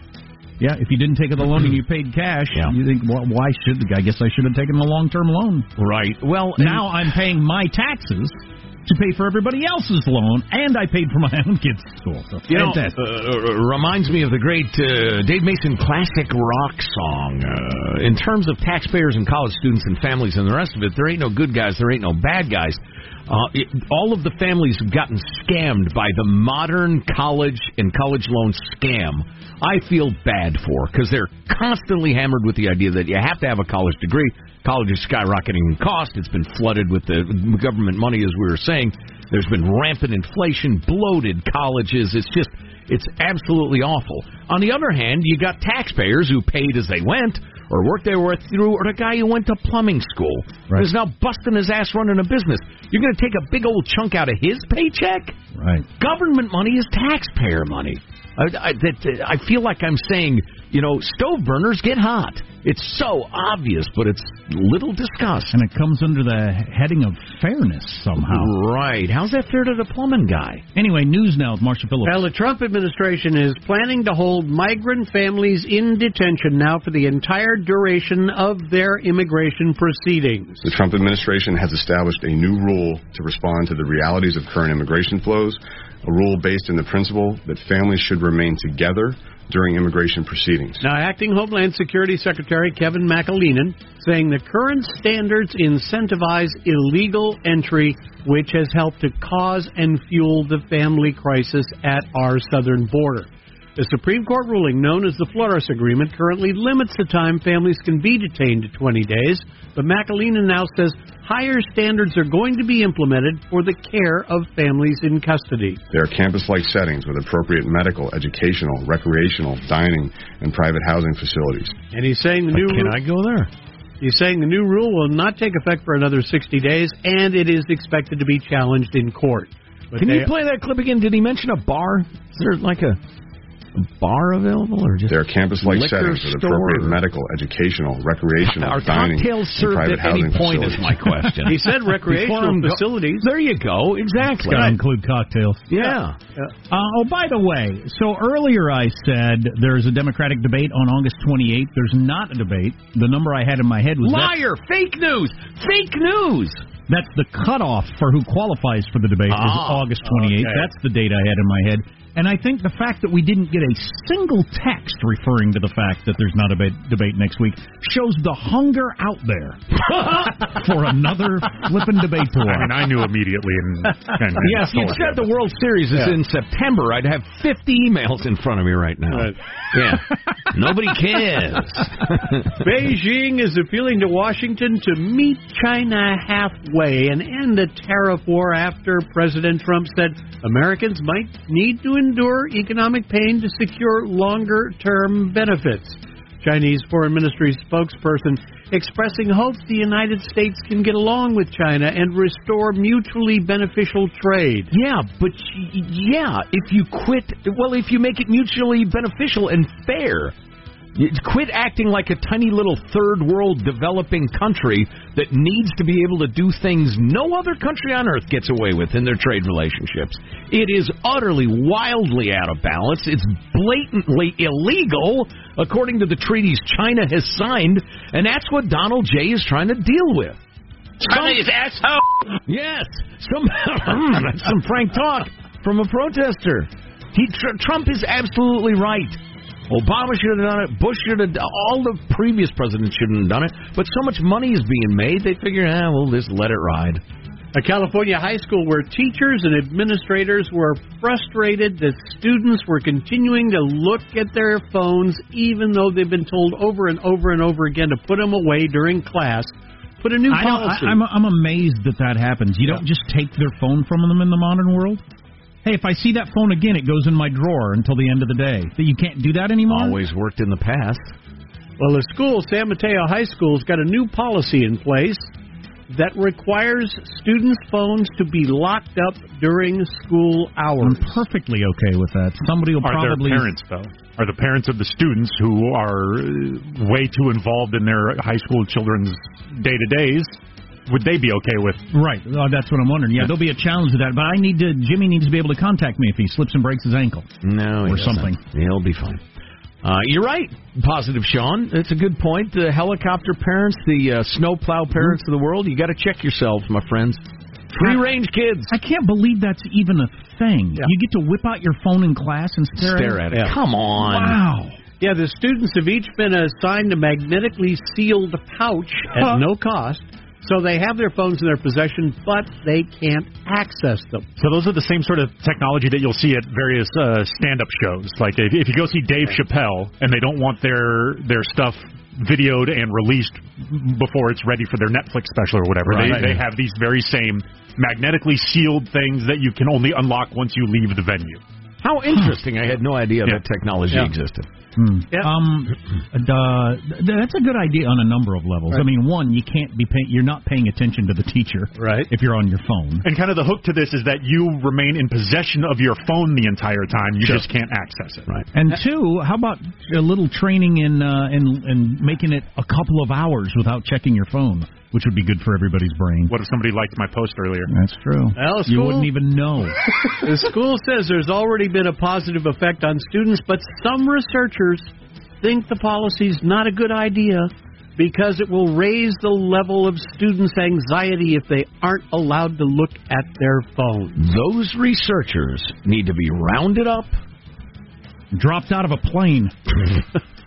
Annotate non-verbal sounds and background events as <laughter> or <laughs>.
yeah. If you didn't take the loan and you <clears throat> paid cash, Yeah. you think, well, why should? I guess I should have taken the long-term loan. Right. Well, Now I'm paying my taxes to pay for everybody else's loan, and I paid for my <laughs> own kids' school. So You know, fantastic. uh, reminds me of the great uh, Dave Mason classic rock song. Uh, in terms of taxpayers and college students and families and the rest of it, there ain't no good guys, there ain't no bad guys. Uh, it, all of the families have gotten scammed by the modern college and college loan scam. I feel bad for because they're constantly hammered with the idea that you have to have a college degree. College is skyrocketing in cost. It's been flooded with the government money, as we were saying. There's been rampant inflation, bloated colleges. It's just, it's absolutely awful. On the other hand, you got taxpayers who paid as they went, or worked their way through, or a guy who went to plumbing school Right. who's now busting his ass running a business. You're going to take a big old chunk out of his paycheck? right. Government money is taxpayer money. I, I, that, I feel like I'm saying, you know, stove burners get hot. It's so obvious, but it's little discussed. And it comes under the heading of fairness somehow. Right. How's that fair to the plumbing guy? Anyway, news now with Marshall Phillips. Well, the Trump administration is planning to hold migrant families in detention now for the entire duration of their immigration proceedings. The Trump administration has established a new rule to respond to the realities of current immigration flows, a rule based in the principle that families should remain together during immigration proceedings. Now, Acting Homeland Security Secretary Kevin McAleenan saying the current standards incentivize illegal entry, which has helped to cause and fuel the family crisis at our southern border. The Supreme Court ruling, known as the Flores Agreement, currently limits the time families can be detained to 20 days, but McAleenan now says higher standards are going to be implemented for the care of families in custody. There are campus-like settings with appropriate medical, educational, recreational, dining, and private housing facilities. And he's saying the new Can ru- I go there? he's saying the new rule will not take effect for another 60 days, and it is expected to be challenged in court. But Can they- you play that clip again? Did he mention a bar? Is there like a, a bar available or just They are campus-like liquor settings with store? appropriate medical, educational, recreational, Are dining, cocktails and served private at any point? facilities. Is my question. <laughs> He said recreational I'm go- facilities. There you go. Exactly. Got to include cocktails. Yeah. Uh, oh, by the way, so earlier I said there's a Democratic debate on August 28th. There's not a debate. The number I had in my head was that, Liar! Fake news! Fake news! that's the cutoff for who qualifies for the debate is Ah, August 28th. okay. That's the date I had in my head. And I think the fact that we didn't get a single text referring to the fact that there's not a debate, debate next week shows the hunger out there <laughs> for another flipping debate to I mean. I knew immediately, and, and Yes, you said the World Series is in September. I'd have 50 emails in front of me right now. Right. Yeah. <laughs> Nobody cares. <laughs> Beijing is appealing to Washington to meet China halfway and end a tariff war after President Trump said Americans might need to endure economic pain to secure longer term benefits. Chinese Foreign Ministry spokesperson expressing hope the United States can get along with China and restore mutually beneficial trade. Yeah, but yeah, if you quit, well, if you make it mutually beneficial and fair, you quit acting like a tiny little third world developing country that needs to be able to do things no other country on earth gets away with in their trade relationships. It is utterly, wildly out of balance. It's blatantly illegal, according to the treaties China has signed, and that's what Donald J. is trying to deal with. China is asshole. Yes, some <laughs> some frank talk from a protester. He tr- Trump is absolutely right. Obama should have done it. Bush should have. Done it. all the previous presidents shouldn't have done it. But so much money is being made, they figure, ah, we'll just let it ride. A California high school where teachers and administrators were frustrated that students were continuing to look at their phones even though they've been told over and over and over again to put them away during class. Put a new I policy. I, I'm, I'm amazed that that happens. You don't just take their phone from them in the modern world. Hey, if I see that phone again, it goes in my drawer until the end of the day. That you can't do that anymore. Always worked in the past. Well, the school, San Mateo High School's got a new policy in place that requires students' phones to be locked up during school hours. I'm hours. perfectly okay with that. Somebody will Are probably their parents though? Are the parents of the students who are uh, way too involved in their high school children's day to days? Would they be okay with? right. Oh, that's what I'm wondering. Yeah, there'll be a challenge to that. But I need to. Jimmy needs to be able to contact me if he slips and breaks his ankle. No, Or doesn't. something. He'll be fine. Uh, you're right, positive Sean. It's a good point. The helicopter parents, the uh, snowplow parents of the world, you got to check yourselves, my friends. Free range kids. I can't believe that's even a thing. You get to whip out your phone in class and stare, Stare at it. Yeah. Come on. Wow. Yeah, the students have each been assigned a magnetically sealed pouch at Huh. no cost. So they have their phones in their possession, but they can't access them. So those are the same sort of technology that you'll see at various uh, stand-up shows. Like if, if you go see Dave Chappelle and they don't want their their stuff videoed and released before it's ready for their Netflix special or whatever, Right. they, they have these very same magnetically sealed things that you can only unlock once you leave the venue. How interesting. I had no idea Yeah. that technology Yeah. existed. Yep. Um, uh, that's a good idea on a number of levels. I mean, one, you can't be pay- you're not paying attention to the teacher, Right. If you're on your phone. And kind of the hook to this is that you remain in possession of your phone the entire time. You just can't access it. Right. And two, how about a little training in uh, in in making it a couple of hours without checking your phone, which would be good for everybody's brain. What if somebody liked my post earlier? That's true. Well, you school- wouldn't even know. <laughs> the school says there's already been a positive effect on students, but some researchers think the policy's not a good idea because it will raise the level of students' anxiety if they aren't allowed to look at their phones. Those researchers need to be rounded up. Dropped out of a plane. <laughs>